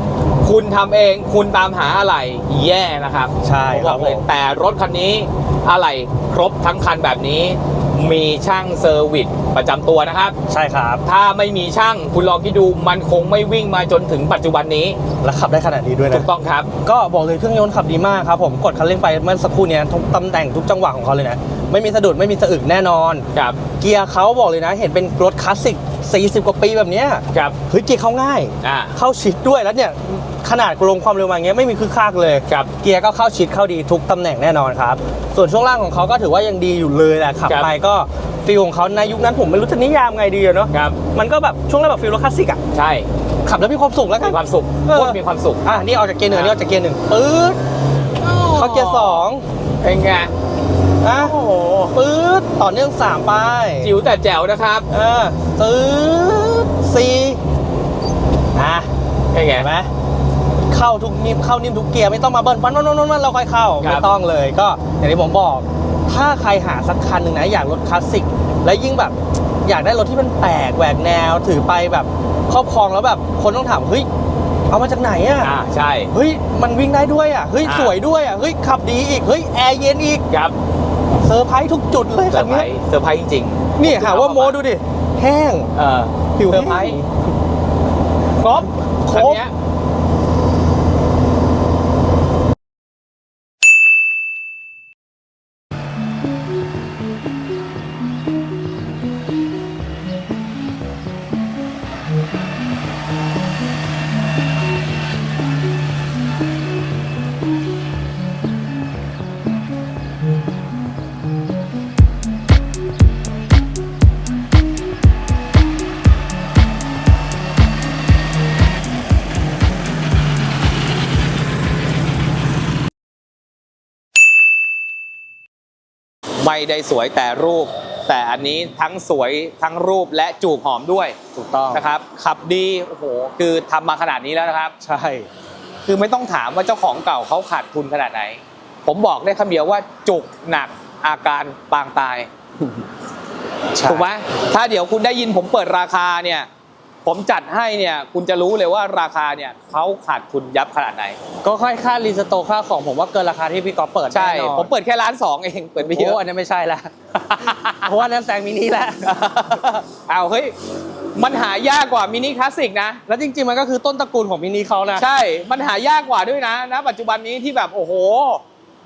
คุณทำเองคุณตามหาอะไรแย่นะครับใช่ผมคบรัอบกเลยผมแต่รถคันนี้อะไรครบทั้งคันแบบนี้ มีช่างเซอร์วิสประจำตัวนะครับ ใช่ครับ ถ้าไม่มีช่างคุณลองคิดดูมันคงไม่วิ่งมาจนถึงปัจจุบันนี้และขับได้ขนาดนี้ด้วยถูนะ กต้องครับ ก็บอกเลยเครื่องยนต์ขับดีมากครับผมกดคันเร่งไปเมื่อสักครู่เนี้ยทุกตำแหน่งทุกจังหวะของเขาเลยนะ ไม่มีสะดุดไม่มีสะอึกแน่นอน ครับเกียร์เขาบอกเลยนะ เห็นเป็นรถคลาสสิก40 กว่าปีแบบเนี้ยครับเฮ้ยเกียร์เขาง่าย อ่า เข้าชิดด้วยแล้วเนี่ย ขนาดลงความเร็วมาอย่างเงี้ยไม่มีคึกคักเลยครับเกียร์ก็เข้าชิดเข้าดีทุกตำแหน่งแน่นอนครับ ส่วนช่วงล่างของเขาก็ถือว่ายังดีอยู่เลยแหละขับครับ ไปก็ฟีลของเขาในยุคนั้นผมไม่รู้จะนิยามไงดีอะเนาะครับมันก็แบบช่วงแรกแบบฟีลรถคลาสสิกอะใช่ขับแล้วมีความสุขแล้วกัมีน ความสุขเออ โคตรมีความสุข อะนี่ออกจากเกียร์หนึ่งนี่ออกจากเกียร์หนึ่งปื๊ดเข้าเกียร์สองเป็นไงอะโอ้โหปื๊ดต่อเนื่องสามไป จิ๋วแต่แจ๋วนะครับเออปื๊ดสี่อะเป็นไงเห็นไหม เข้าทุกนิ่มเข้านิ่มทุกเกียร์ไม่ต้องมาเบิ้ลฟันวันวันวันเราค่อยเข้าครับไม่ต้องเลยก็อย่างที่ผมบอก ถ้าใครหาสักคันหนึ่งนะอยากรถคลาสสิกและยิ่งแบบอยากได้รถที่มันแปลกแหวกแนวถือไปแบบครอบครองแล้วแบบคนต้องถามเฮ้ยเอามาจากไหนอะอ่าใช่เฮ้ยมันวิ่งได้ด้วยอะเฮ้ยอ่าสวยด้วยอะเฮ้ยขับดีอีกเฮ้ยแอร์เย็นอีกครับเซอร์ไพรส์ทุกจุดเลยเซอคันร์ไพรนี้ส์เซอร์ไพรส์จริงๆนี่หาว่าโมดูดิแห้งเออผิวเซอร์ไพรแห้งส์ครบครบ ไม่ได้สวยแต่รูป แต่อันนี้ทั้งสวยทั้งรูปและจูบหอมด้วยถูกต้องนะครับขับดีโอ้โหคือทำมาขนาดนี้แล้วนะครับ ใช่ คือไม่ต้องถามว่าเจ้าของเก่าเขาขาดทุนขนาดไหน ผมบอกได้คำเดียวว่าจุกหนักอาการปางตายใช่ถูกไหมถ้าเดี๋ยวคุณได้ยินผมเปิดราคาเนี่ย ผมจัดให้เนี่ยคุณจะรู้เลยว่าราคาเนี่ยเขาขาดทุนยับขนาดไหน ก็ค่อยค่ารีสโตร์ค่าของผมว่าเกินราคาที่พี่กอฟเปิดใช่ แน่นอนผมเปิดแค่ร้านสองเองเปิดไม่เยโอ้อะ อันนี้ไม่ใช่ละเพราะว่านั้นแซงมินิแล้ว เอาเฮ้ยมันหายากกว่ามินิคลาสสิกนะ แล้วจริงๆมันก็คือต้นตระกูลของมินิเขานะ ใช่ มันหายากกว่าด้วยนะนะปัจจุบันนี้ที่แบบโอ้โห